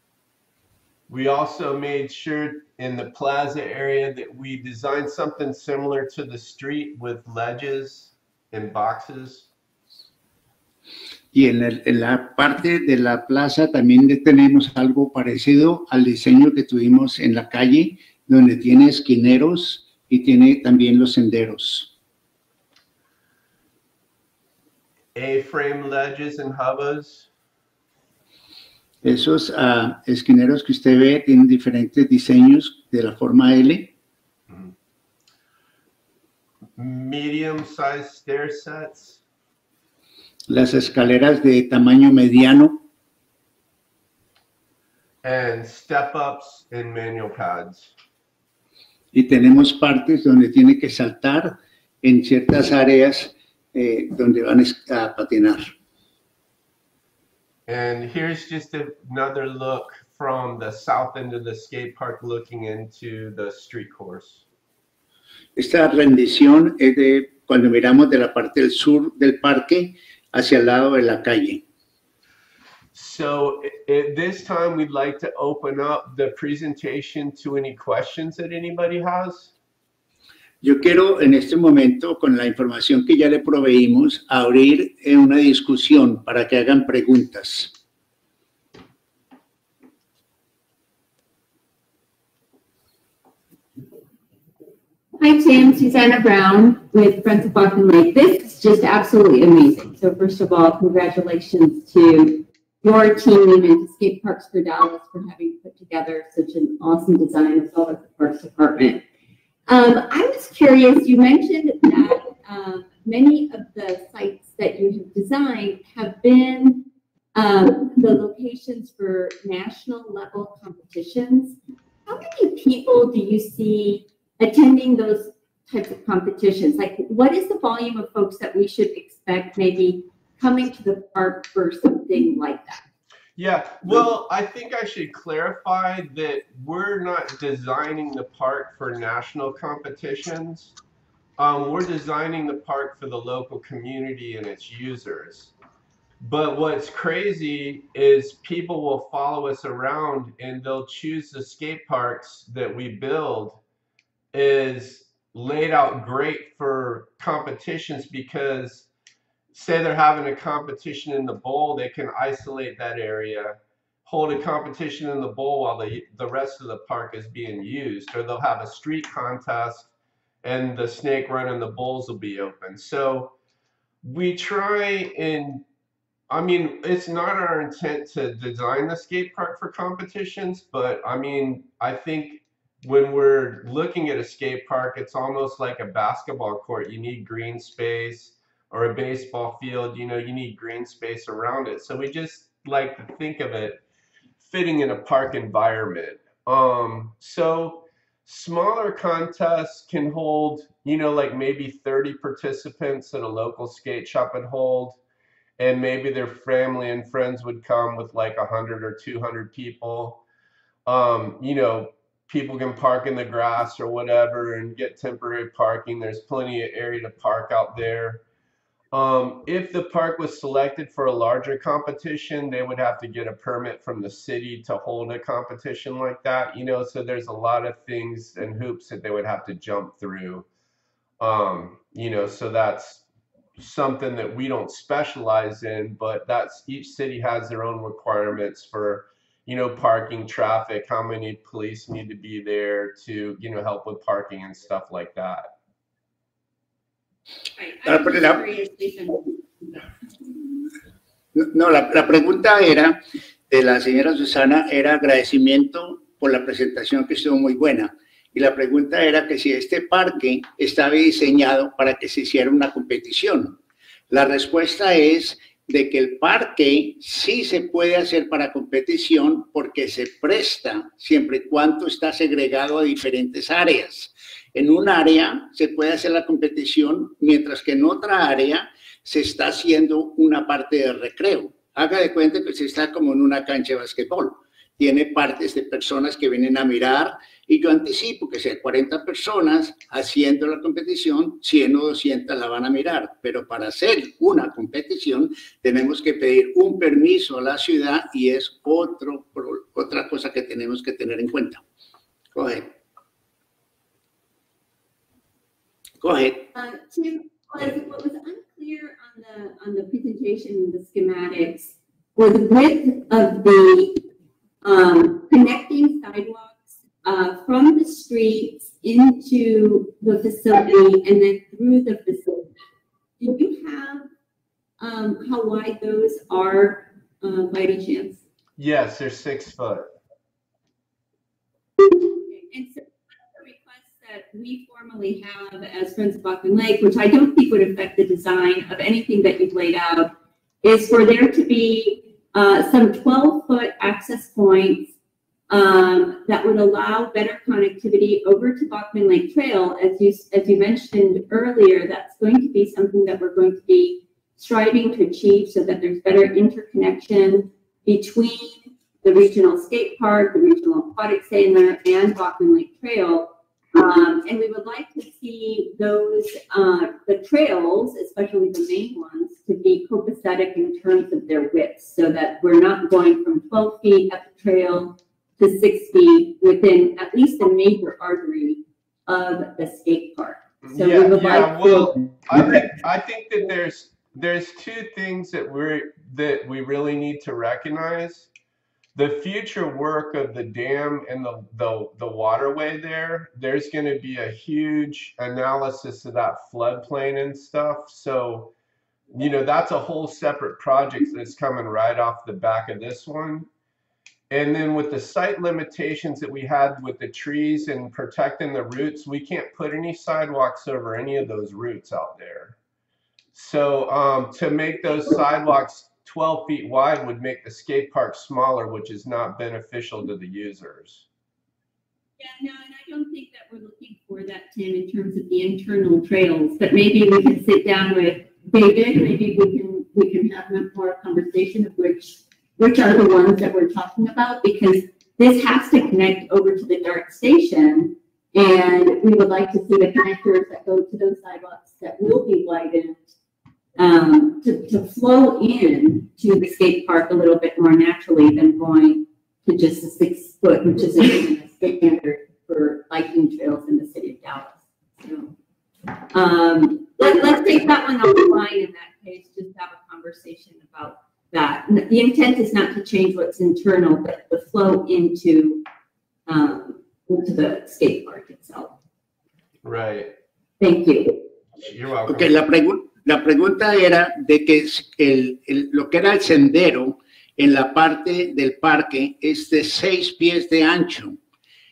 We also made sure in the plaza area that we designed something similar to the street with ledges and boxes. Y en, el- en la parte de la plaza también tenemos algo parecido al diseño que tuvimos en la calle, donde tiene esquineros y tiene también los senderos. A-frame ledges and hovers. Esos ah, esquineros que usted ve tienen diferentes diseños de la forma L. medium-sized stair sets, las escaleras de tamaño mediano and step-ups and manual pads. y tenemos partes donde tiene que saltar en ciertas áreas eh, donde van a patinar. And here's just another look from the south end of the skate park looking into the street course. Esta rendición es de cuando miramos de la parte del sur del parque hacia el lado de la calle. So at this time, we'd like to open up the presentation to any questions that anybody has. Yo quiero en este momento, con la información que ya le proveímos, abrir eh, una discusión para que hagan preguntas. Hi, Tim. Susanna Brown with Friends of Bucking Lake. This is just absolutely amazing. So first of all, congratulations to your team and to Skate Parks for Dallas for having put together such an awesome design as well as the Parks Department. Um, I was curious, you mentioned that um, many of the sites that you have designed have been um, the locations for national level competitions. How many people do you see attending those types of competitions? Like, what is the volume of folks that we should expect maybe coming to the park for something like that? Yeah, well, I think I should clarify that we're not designing the park for national competitions. um, we're designing the park for the local community and its users. But what's crazy is people will follow us around and they'll choose the skate parks that we build is laid out great for competitions because say they're having a competition in the bowl, they can isolate that area, hold a competition in the bowl while the the rest of the park is being used, or they'll have a street contest and the snake run and the bowls will be open. So we try and I mean, it's not our intent to design the skate park for competitions, but I mean, I think when we're looking at a skate park, it's almost like a basketball court. You need green space or a baseball field, you know, you need green space around it. So we just like to think of it fitting in a park environment. Um, so smaller contests can hold, you know, like maybe 30 participants that a local skate shop would hold. And maybe their family and friends would come with like 100 or 200 people. Um, you know, people can park in the grass or whatever and get temporary parking. There's plenty of area to park out there. Um, if the park was selected for a larger competition, they would have to get a permit from the city to hold a competition like that, you know, so there's a lot of things and hoops that they would have to jump through. Um, you know, so that's something that we don't specialize in, but that's each city has their own requirements for, you know, parking, traffic, how many police need to be there to, you know, help with parking and stuff like that. La- Jason. No, la, la pregunta era de la señora Susana, era agradecimiento por la presentación que estuvo muy buena. Y la pregunta era que si este parque estaba diseñado para que se hiciera una competición. La respuesta es de que el parque sí se puede hacer para competición porque se presta siempre y cuando está segregado a diferentes áreas. En un área se puede hacer la competición, mientras que en otra área se está haciendo una parte de recreo. Haga de cuenta que se está como en una cancha de basquetbol. Tiene partes de personas que vienen a mirar y yo anticipo que sea 40 personas haciendo la competición, 100 o 200 la van a mirar. Pero para hacer una competición tenemos que pedir un permiso a la ciudad y es otro, otra cosa que tenemos que tener en cuenta. Go Go ahead. Uh, Tim, was, what was unclear on the, on the presentation, the schematics, was the width of the, um, connecting sidewalks, uh, from the streets into the facility and then through the facility. Do you have, um, how wide those are, uh, by any chance? Yes, they're six foot. And so one of the requests that we formally have as Friends of Bachman Lake, which I don't think would affect the design of anything that you've laid out, is for there to be uh, some 12-foot access points um, that would allow better connectivity over to Bachman Lake Trail. As you, as you mentioned earlier, that's going to be something that we're going to be striving to achieve so that there's better interconnection between the regional skate park, the regional aquatic center, and Bachman Lake Trail. Um, and we would like to see those, uh, the trails, especially the main ones, to be copacetic in terms of their width, so that we're not going from twelve feet at the trail to six feet within at least a major artery of the skate park. So we Yeah, would yeah, like well. I think, I think that there's, there's two things that we're, that we really need to recognize. The future work of the dam and the, the, the waterway there, there's gonna be a huge analysis of that floodplain and stuff, so, you know, that's a whole separate project that's coming right off the back of this one. And then with the site limitations that we had with the trees and protecting the roots, we can't put any sidewalks over any of those roots out there. So um, to make those sidewalks 12 feet wide would make the skate park smaller, which is not beneficial to the users. Yeah, no, and I don't think that we're looking for that, Tim, in terms of the internal trails, but maybe we can sit down with David, maybe we can, we can have a more conversation of which, which are the ones that we're talking about, because this has to connect over to the DART station, And we would like to see the connectors that go to those sidewalks that will be widened um, to, to flow in to the skate park a little bit more naturally than going to just a six foot, which is a standard for biking trails in the city of Dallas. So, um, let, let's take that one offline in that case, just have a conversation about that. The intent is not to change what's internal, but the flow into, um, into the skate park itself. Right. Thank you. You're welcome. Ok, la, pregu- la pregunta era de que el- lo que era el sendero en la parte del parque es de seis pies de ancho